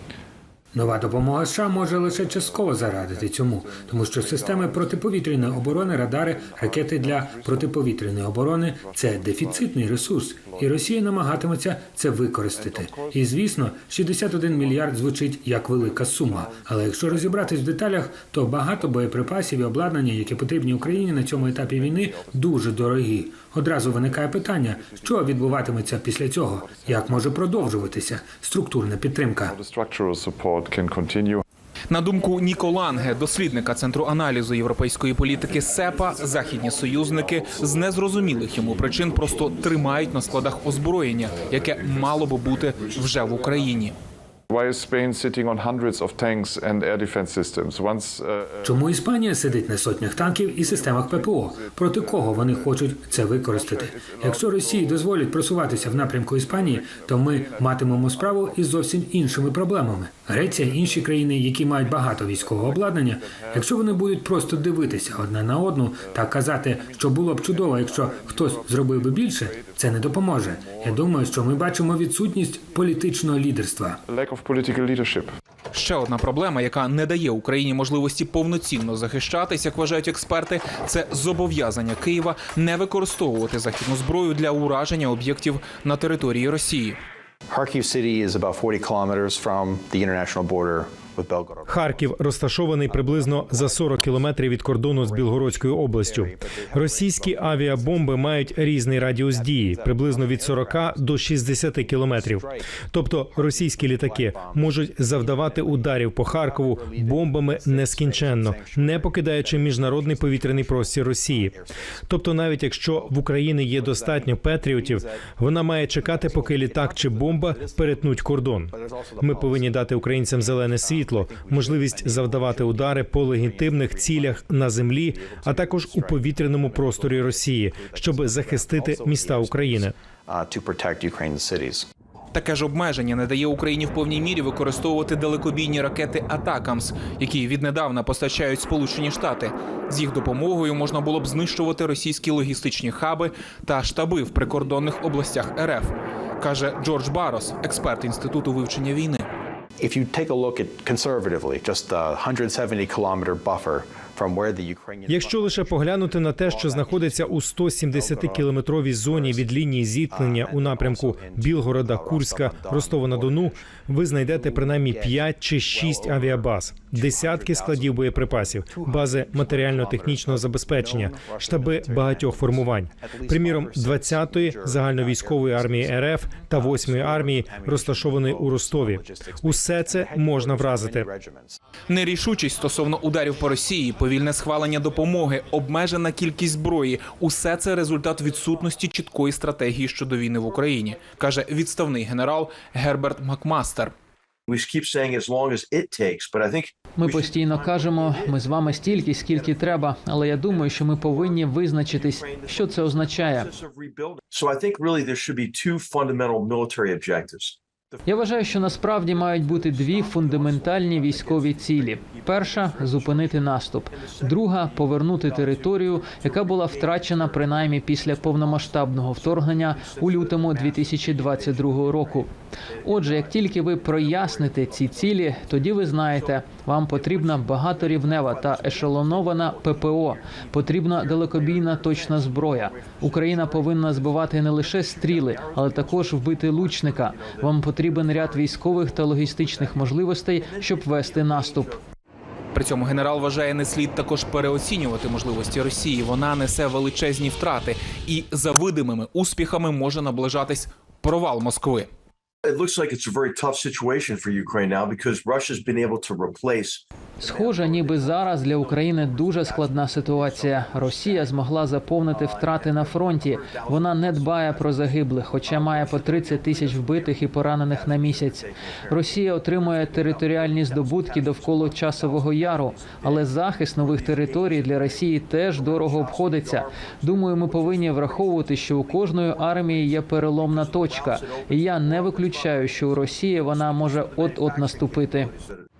Нова допомога США може лише частково зарадити цьому, тому що системи протиповітряної оборони, радари, ракети для протиповітряної оборони це дефіцитний ресурс, і Росія намагатиметься це використати. І звісно, 61 мільярд звучить як велика сума. Але якщо розібратись в деталях, то багато боєприпасів і обладнання, які потрібні Україні на цьому етапі війни, дуже дорогі. Одразу виникає питання, що відбуватиметься після цього, як може продовжуватися структурна підтримка. На думку Ніко Ланге, дослідника центру аналізу європейської політики СЕПА, західні союзники з незрозумілих йому причин просто тримають на складах озброєння, яке мало би бути вже в Україні. Once uh, Чому Іспанія сидить на сотнях танків і системах ППО? Проти кого вони хочуть це використати? Якщо Росії дозволять просуватися в напрямку Іспанії, то ми матимемо справу із зовсім іншими проблемами. Греція, інші країни, які мають багато військового обладнання, якщо вони будуть просто дивитися одна на одну та казати, що було б чудово, якщо хтось зробив би більше, це не допоможе. Я думаю, що ми бачимо відсутність політичного лідерства. Ще одна проблема, яка не дає Україні можливості повноцінно захищатись, як вважають експерти, це зобов'язання Києва не використовувати західну зброю для ураження об'єктів на території Росії. Kharkiv City is about 40 kilometers from the international border. Харків розташований приблизно за 40 кілометрів від кордону з Білгородською областю. Російські авіабомби мають різний радіус дії приблизно від 40 до 60 кілометрів. Тобто російські літаки можуть завдавати ударів по Харкову бомбами нескінченно, не покидаючи міжнародний повітряний простір Росії. Тобто, навіть якщо в Україні є достатньо петріотів, вона має чекати, поки літак чи бомба перетнуть кордон. Ми повинні дати українцям зелене світло, можливість завдавати удари по легітимних цілях на землі, а також у повітряному просторі Росії, щоб захистити міста України. uh. Таке ж обмеження не дає Україні в повній мірі використовувати далекобійні ракети Атакамс, які віднедавна постачають Сполучені Штати. З їх допомогою можна було б знищувати російські логістичні хаби та штаби в прикордонних областях РФ, каже Джордж Барос, експерт інституту вивчення війни. If you take a look at conservatively, just a 170 kilometer buffer Якщо лише поглянути на те, що знаходиться у 170-кілометровій зоні від лінії зіткнення у напрямку Білгорода, Курська, Ростова-на-Дону, ви знайдете принаймні 5 чи 6 авіабаз, десятки складів боєприпасів, бази матеріально-технічного забезпечення, штаби багатьох формувань. Приміром, 20-ї загальновійськової армії РФ та 8-ї армії, розташованої у Ростові. Усе це можна вразити. Нерішучість стосовно ударів по Росії, повільне схвалення допомоги, обмежена кількість зброї усе це результат відсутності чіткої стратегії щодо війни в Україні, каже відставний генерал Герберт Макмастер. Ми постійно кажемо, ми з вами стільки, скільки треба, але я думаю, що ми повинні визначитись, що це означає. Я вважаю, що насправді мають бути дві фундаментальні військові цілі: перша зупинити наступ, друга повернути територію, яка була втрачена принаймні після повномасштабного вторгнення у лютому 2022 року. Отже, як тільки ви проясните ці цілі, тоді ви знаєте, вам потрібна багаторівнева та ешелонована ППО, потрібна далекобійна точна зброя. Україна повинна збивати не лише стріли, але також вбити лучника. Вам потрібен ряд військових та логістичних можливостей, щоб вести наступ. При цьому генерал вважає, не слід також переоцінювати можливості Росії. Вона несе величезні втрати, і за видимими успіхами може наближатись провал Москви. It looks like it's a very tough situation for Ukraine now because Russia's been able to replace Схоже, ніби зараз для України дуже складна ситуація. Росія змогла заповнити втрати на фронті. Вона не дбає про загиблих, хоча має по 30 тисяч вбитих і поранених на місяць. Росія отримує територіальні здобутки довкола часового яру, але захист нових територій для Росії теж дорого обходиться. Думаю, ми повинні враховувати, що у кожної армії є переломна точка, і я не виключаю, що у Росії вона може от-от наступити.